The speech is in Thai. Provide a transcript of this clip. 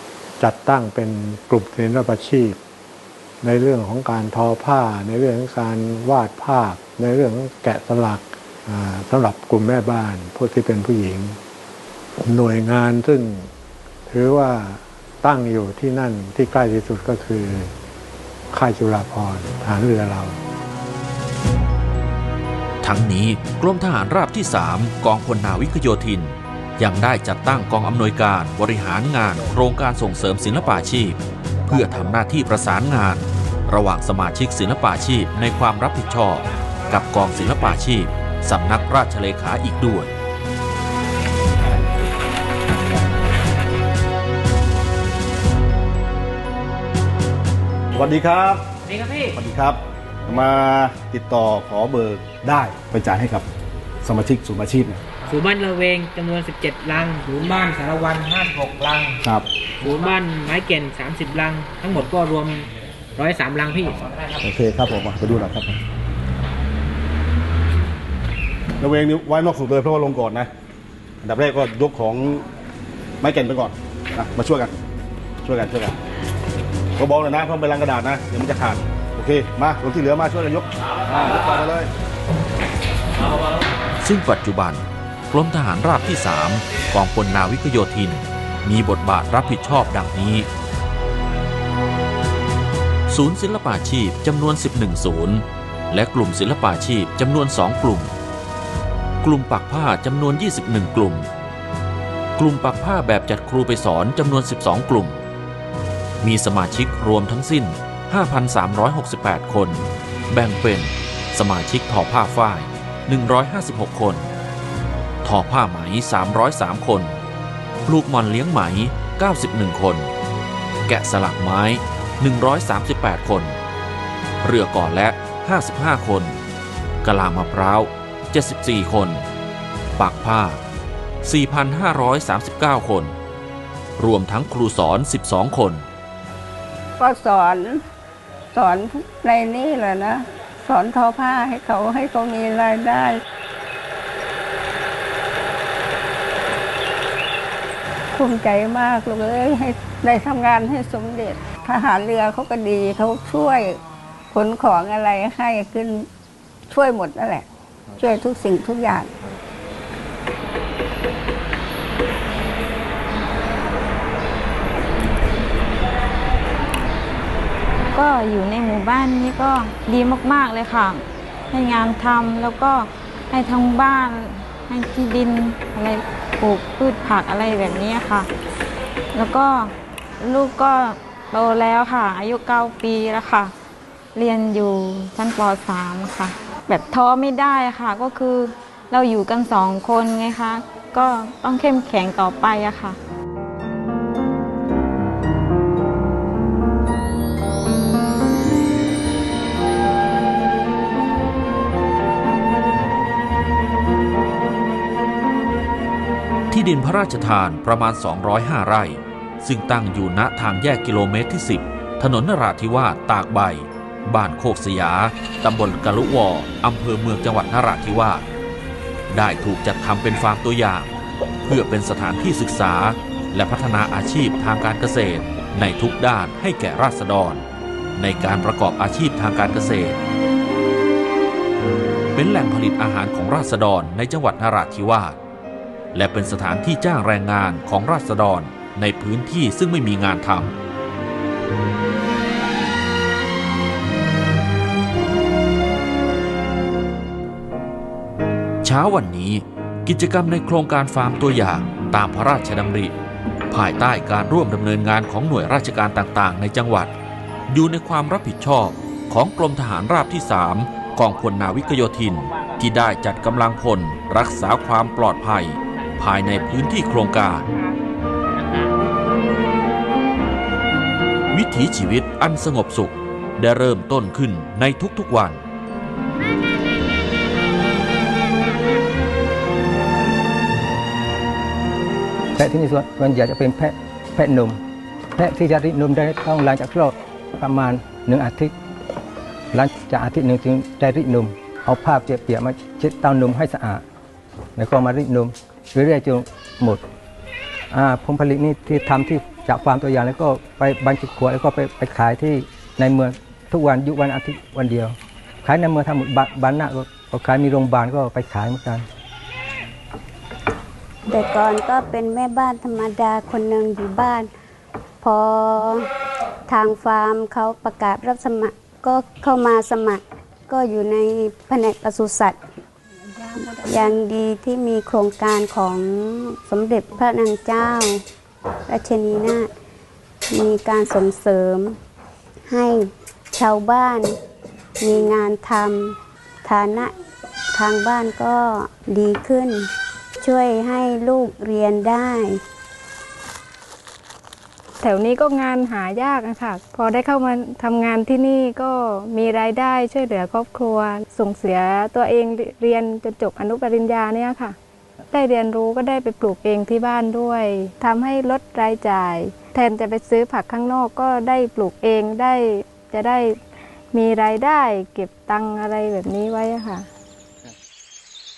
จัดตั้งเป็นกลุ่มศิลปาชีพ ในเรื่องของการทอผ้า ในเรื่องของการวาดภาพ ในเรื่องของแกะสลักสำหรับกลุ่มแม่บ้านผู้ที่เป็นผู้หญิง หน่วยงานซึ่งถือว่าตั้งอยู่ที่นั่นที่ใกล้ที่สุดก็คือค่ายจุฬาภรณ์ฐานเรือเรา ทั้งนี้กรมทหารราบที่ 3 กองพลนาวิกโยธิน ยังได้จัดตั้งกองอำนวยการบริหารงานโครงการส่งเสริมศิลปาชีพ เพื่อทำหน้าที่ประสานงาน ระหว่างสมาชิกศิลปาชีพในความรับผิดชอบ กับกองศิลปาชีพสำนักราชเลขาอีกด้วยสวัสดีครับสวัสดีครับพี่สวัสดีครับ มาติดต่อขอเบิกได้ไปจ่ายให้กับสมาชิกสูนย์อาชีพเนี่ยศูนย์บ้านระเวงจำนวน 17 ลัง ศูนย์บ้านสารวัน56 ลัง ครับ ศูนย์บ้านไม้เก่น30 ลัง ทั้งหมดก็รวม 103 ลังพี่ โอเคครับผมมาไปดูหน่อยครับระเวงนี่ไว้นอกสุดเลยเพราะว่าลงก่อนนะอันดับแรกก็ยกของไม้แก่นไปก่อนนะมาช่วยกัน ช่วยกันช่วยกันก็บอกเลยนะเพราะเป็นลังกระดาษนะเดี๋ยวมันจะขาดโอ เค มาคนที่เหลือมาช่วยกันยกอ่ายกต่อมาเลย ซึ่งปัจจุบันกรมทหารราบที่ 3 กองพลนาวิกโยธิน มีบทบาทรับผิดชอบดังนี้ ศูนย์ศิลปาชีพจำนวน 11 ศูนย์ และกลุ่มศิลปาชีพจำนวน 2 กลุ่ม กลุ่มปักผ้าจำนวน 21 กลุ่ม กลุ่มปักผ้าแบบจัดครูไปสอนจำนวน 12 กลุ่ม มีสมาชิกรวมทั้งสิ้น 5,368 คน แบ่งเป็น สมาชิกทอผ้าฝ้าย 156 คนทอผ้าไหม 303 คน ปลูกมอนเลี้ยงไหม 91 คน แกะสลักไม้ 138 คน เรือก่อและ 55 คน กะลามะพร้าว 74 คน ปักผ้า 4,539 คน รวมทั้งครูสอน 12 คน ก็สอน สอนในนี่แหละนะ สอนทอผ้าให้เขาให้เขามีรายได้ ภูมิใจมากเลยให้ได้ทำงานให้สมเด็จ ทหารเรือเขาก็ดีเขาช่วยขนของอะไรให้ขึ้นช่วยหมดนั่นแหละ ช่วยทุกสิ่งทุกอย่าง ก็อยู่ในหมู่บ้านนี้ก็ดีมาก ๆ เลยค่ะ ให้งานทำแล้วก็ให้ทั้งบ้าน ให้ที่ดินอะไรปลูกพืชผักอะไรแบบนี้ค่ะ แล้วก็ลูกก็โตแล้วค่ะ อายุเก้าปีแล้วค่ะ เรียนอยู่ชั้นป .3 ค่ะ แบบท้อไม่ได้ค่ะ ก็คือเราอยู่กันสองคนไงคะ ก็ต้องเข้มแข็งต่อไปอะค่ะ ดินพระราชทานประมาณ 205 ไร่ ซึ่งตั้งอยู่ณทางแยกกิโลเมตรที่ 10 ถนนนราธิวาสตากใบ บ้านโคกสยา ตำบลกะลุวออำเภอเมืองจังหวัดนราธิวาส ได้ถูกจัดทำเป็นฟาร์มตัวอย่าง เพื่อเป็นสถานที่ศึกษา และพัฒนาอาชีพทางการเกษตร ในทุกด้านให้แก่ราษฎร ในการประกอบอาชีพทางการเกษตร เป็นแหล่งผลิตอาหารของราษฎรในจังหวัดนราธิวาส และเป็นสถานที่จ้างแรงงานของราษฎรในพื้นที่ซึ่งไม่มีงานทำเช้าวันนี้กิจกรรมในโครงการฟาร์มตัวอย่างตามพระราชดำริ ภายใต้การร่วมดำเนินงานของหน่วยราชการต่างๆ ในจังหวัด อยู่ในความรับผิดชอบของกรมทหารราบที่ 3 กองพลนาวิกโยธิน ที่ได้จัดกำลังพลรักษาความปลอดภัย ภายในพื้นที่โครงการ วิถีชีวิตอันสงบสุขได้เริ่มต้นขึ้นในทุกๆวัน แพะที่นี่ส่วนส่วนใหญ่จะเป็นแพะแพะนมแพะที่จะริดนมได้ต้องหลังจากคลอดประมาณหนึ่งอาทิตย์ หลังจากอาทิตย์หนึ่งถึงได้ริดนมเอาผ้าเปียกๆมาเช็ดเต้านมให้สะอาดแล้วก็มาริดนม เรื่อยๆจนหมดอ่าผลผลิตนี่ที่ทำที่จากฟาร์มตัวอย่างแล้วก็ไปบรรจุขวดแล้วก็ไปไปขายที่ในเมืองทุกวันยุวันอาทิตย์วันเดียว ขายในเมืองทำหมดบ,บ้านหน้าก็ก็ขายมีโรงพยาบาลก็ไปขายเหมือนกัน แต่ก่อนก็เป็นแม่บ้านธรรมดาคนหนึ่งอยู่บ้าน พอทางฟาร์มเขาประกาศรับสมัครก็เข้ามาสมัคร ก็อยู่ในแผนกปศุสัตว์ ยังดีที่มีโครงการของสมเด็จพระนางเจ้า ราชนีนาถมีการส่งเสริมให้ชาวบ้านมีงานทำฐานะทางบ้านก็ดีขึ้น ช่วยให้ลูกเรียนได้ ถวนี้ก็งานหายากนะคะพอได้เข้ามาทำงานที่นี่ก็มีรายได้ช่วยเหลือครอบครัว ส่งเสียตัวเองเรียนจนจบอนุปริญญาเนี่ยค่ะ ได้เรียนรู้ก็ได้ไปปลูกเองที่บ้านด้วยทำให้ลดรายจ่าย แทนจะไปซื้อผักข้างนอกก็ได้ปลูกเองได้จะได้มีรายได้เก็บตังอะไรแบบนี้ไว้ค่ะ